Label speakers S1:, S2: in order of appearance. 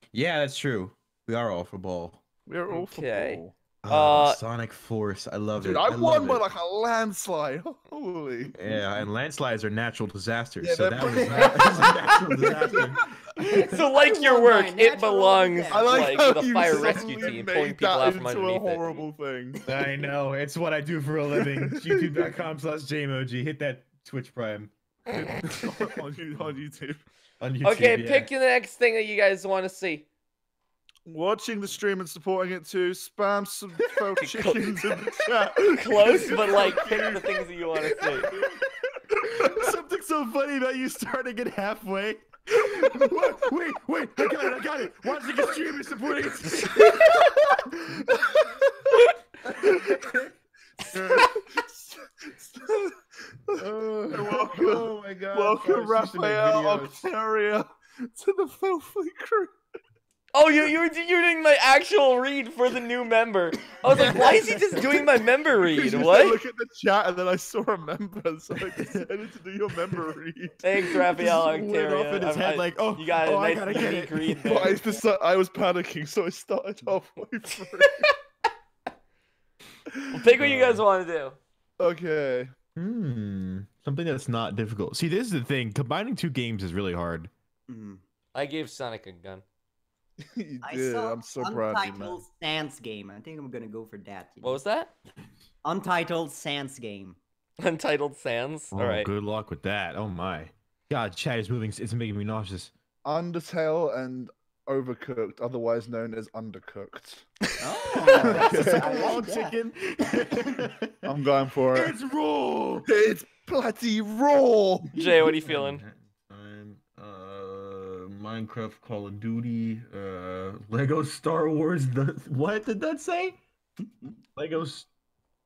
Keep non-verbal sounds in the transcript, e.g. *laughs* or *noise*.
S1: Yeah, that's true. We are all for ball.
S2: We're all for ball.
S1: Ah,
S3: Uh,
S1: Sonic Force. I love
S2: Dude,
S1: it.
S2: I,
S1: love
S2: won by
S1: it.
S2: like a landslide. *laughs* Holy.
S1: Yeah, and landslides are natural disasters.
S2: Yeah,
S1: so
S2: they're
S1: that was,
S2: pretty-
S1: that was a natural *laughs* disaster.
S3: So, like your work, it belongs.
S2: I like,
S3: like
S2: how
S3: the fire rescue team pulling people
S2: that
S3: out from
S2: into
S3: underneath
S2: a
S3: it.
S2: horrible thing. *laughs*
S1: I know. It's what I do for a living. YouTube.com slash JMOG. Hit that Twitch Prime
S2: on, you- on YouTube.
S1: on YouTube.
S3: Okay,
S1: yeah.
S3: pick the next thing that you guys want to see.
S2: Watching the stream and supporting it too. Spam some faux *laughs* chickens in the *laughs* chat.
S3: Close, but *laughs* like pick the things that you want to see.
S1: Something so funny about you starting it halfway. What? wait, wait, I got it, I got it. Watching a stream and supporting it.
S2: Uh, welcome,
S1: oh my god.
S2: welcome, Raphael. Octaria, to the filthy crew.
S3: Oh, you you were you're doing my actual read for the new member. I was like, why is he just doing my member *laughs* read?
S2: Just, I
S3: What?
S2: Look at the chat, and then I saw a member, *laughs* so I decided to do your member read.
S3: Thanks, Raphael *laughs*
S1: Just went off
S3: Octaria.
S1: in his
S3: I-
S1: head
S3: I-
S1: like, oh,
S3: you got a
S1: oh, I gotta get
S3: unique
S1: it.
S3: read
S2: But I,
S3: there.
S2: I was panicking, so I started halfway through.
S3: Well, pick what you guys want to do.
S2: okay.
S1: Hmm. Something that's not difficult. See, this is the thing. Combining two games is really hard.
S4: Mhm.
S3: I gave Sonic a gun. *laughs*
S2: you
S4: I
S2: did.
S4: saw
S2: I'm so proud of you, man.
S4: Untitled Sans game. I think I'm gonna go for that. you
S3: What
S4: know.
S3: was that?
S4: Untitled Sans game.
S3: Untitled Sands.
S1: Oh,
S3: All right.
S1: good luck with that. Oh my. God, chat is moving. It's making me nauseous.
S2: Undertale and Overcooked, otherwise known as Undercooked.
S4: Oh,
S2: I *laughs*
S4: I like
S1: chicken. *laughs*
S2: I'm going for it.
S1: It's raw.
S2: It's bloody raw.
S3: Jay, what are you feeling?
S1: I'm Minecraft, Call of Duty, uh Lego Star Wars. The what did that say? Legos.